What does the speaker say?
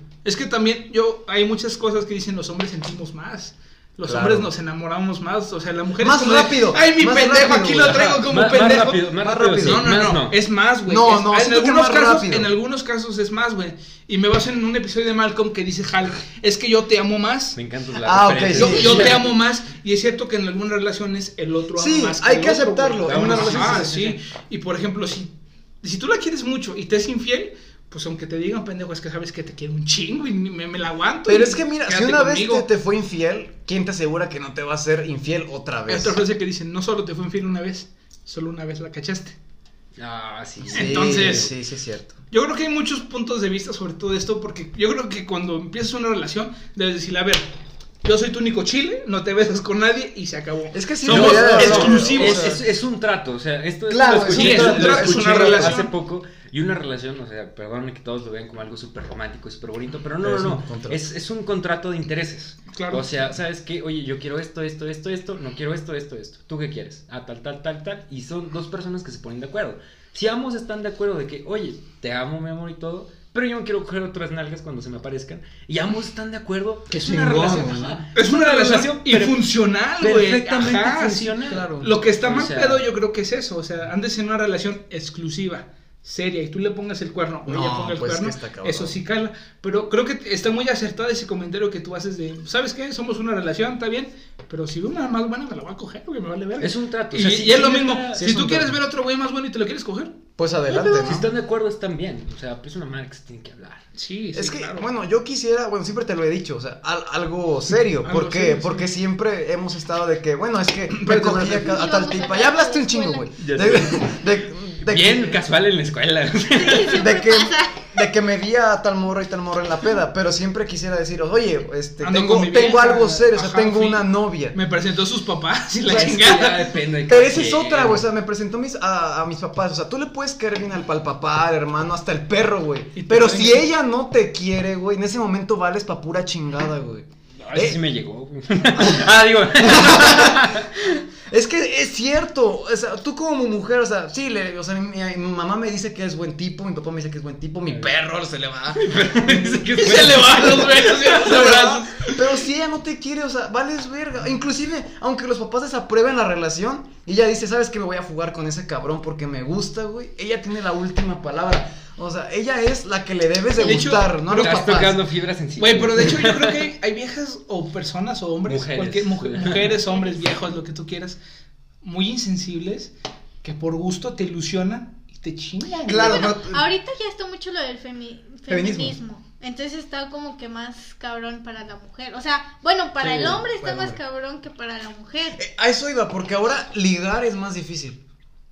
Es que también yo hay muchas cosas que dicen los hombres sentimos más. Los Claro. hombres nos enamoramos más, o sea, la mujer Más es como de, rápido, Ay, mi más pendejo, rápido, aquí güey". lo traigo como más, pendejo. Más rápido, más, Más rápido. rápido. Pues sí, no, no, más no, es más, güey. No, es- no, en siento que algunos más casos, rápido. en algunos casos es más, güey. Y me baso en un episodio de Malcolm que dice Hal, es que yo te amo más. Me encanta la Ah, ok, referencia. Yo, sí. yo te amo más y es cierto que en algunas relaciones el otro ama Sí, más. hay el que otro, aceptarlo, güey. en una Ajá, relación, sí, sí. Y por ejemplo, si, si tú la quieres mucho y te es infiel, pues aunque te digan pendejo, es que sabes que te quiero un chingo y ni- me, me la aguanto. Pero y es que mira, si quédate una vez conmigo. te, te fue infiel, ¿quién te asegura que no te va a ser infiel otra Hay vez? otra frase que dicen, no solo te fue infiel una vez, solo una vez la cachaste. Ah, sí. Sí, Entonces- Sí, sí, es cierto. Yo creo que hay muchos puntos de vista sobre todo esto, porque yo creo que cuando empiezas una relación, debes decirle, a ver, yo soy tu único chile, no te besas con nadie y se acabó. Es que sí, Somos debería de- exclusivos. Es, es- es un trato, o sea, esto es Claro, lo escuché- es un lo trato, es escuché una relación. hace poco Y una relación, o sea, perdónenme que todos lo vean como algo súper romántico y súper bonito, pero no, Pero no, es un no. contrato. Es, es un contrato de intereses. Claro. O sea, ¿sabes qué? Oye, yo quiero esto, esto, esto, esto, no quiero esto, esto, esto. ¿Tú qué quieres? Ah, tal, tal, tal, tal. Y son dos personas que se ponen de acuerdo. Si ambos están de acuerdo de que, oye, te amo, mi amor y todo, pero yo no quiero coger otras nalgas cuando se me aparezcan, y ambos están de acuerdo, Qué es una chingón, relación. güey. ajá, Es una relación y per- funcional, güey. perfectamente Ajá, sí. funcional. Claro. Lo que está O mal sea- pedo yo creo que es eso. O sea, andes en una relación exclusiva, seria, y tú le pongas el cuerno o No, ella ponga el pues, cuerno. que está cabrón. eso sí cala. Pero creo que está muy acertado ese comentario que tú haces de, ¿sabes qué? Somos una relación, está bien, pero si veo una más buena me la voy a coger, güey, me vale verga. Es un trato. o Y, sea, si- y es lo si mismo, está- sí si es tú un quieres tema. ver otro güey más bueno y te lo quieres coger. Pues adelante, Si ¿no? están de acuerdo, están bien. O sea, pues, es una madre que se tiene que hablar. Sí, sí, Es que, claro. bueno, yo quisiera, bueno, siempre te lo he dicho, o sea, al- algo serio, Algo porque, serio, sí. porque siempre hemos estado de que, bueno, es que me Pero cogí te- a, ca- a Sí, tal vamos a tipa, acabar ya hablaste la un chingo, güey. escuela. De, Ya de- de- Bien que- casual en la escuela. de Siempre que, pasa. de que me vi a tal morra y tal morra en la peda, pero siempre quisiera decir, oye, este, Ando tengo, con mi tengo vieja, algo serio, o sea, ajá, tengo sí. una novia. Me presentó sus papás y la Es que Pues ya chingada. depende de Pero cada esa es quien. otra, güey. O sea, me presentó mis, a, a mis papás. O sea, tú le puedes caer bien al, al papá, al hermano, hasta el perro, güey. Y te Pero caen si bien. ella no te quiere, güey, en ese momento vales pa' pura chingada, güey. No, ese Eh. sí me llegó. güey. ah, digo. Es que es cierto. O sea, tú como mujer, o sea, sí, le, o sea, mi, mi mamá me dice que es buen tipo, mi papá me dice que es buen tipo, mi perro se le va. Dice que es Se le van los besos y los se le abrazos. va. Pero si ella no te quiere, o sea, vales verga. Inclusive, aunque los papás desaprueben la relación, y ella dice, ¿sabes que Me voy a fugar con ese cabrón porque me gusta, güey. Ella tiene la última palabra. O sea, ella es la que le debes de, De hecho, gustar, ¿no? A los Estás papás. tocando fibras sensibles. Güey, pero de hecho yo creo que hay, hay viejas o personas o hombres, Mujeres. cualquier mujer- mujeres, hombres, viejos, lo que tú quieras, muy insensibles, que por gusto te ilusionan y te chingan. güey. Claro, Bueno, no- ahorita ya está mucho lo del femi- Feminismo. feminismo. Entonces está como que más cabrón para la mujer. O sea, bueno, para Sí, el hombre está para el más hombre. cabrón que para la mujer. Eh, A eso iba, porque ahora ligar es más difícil.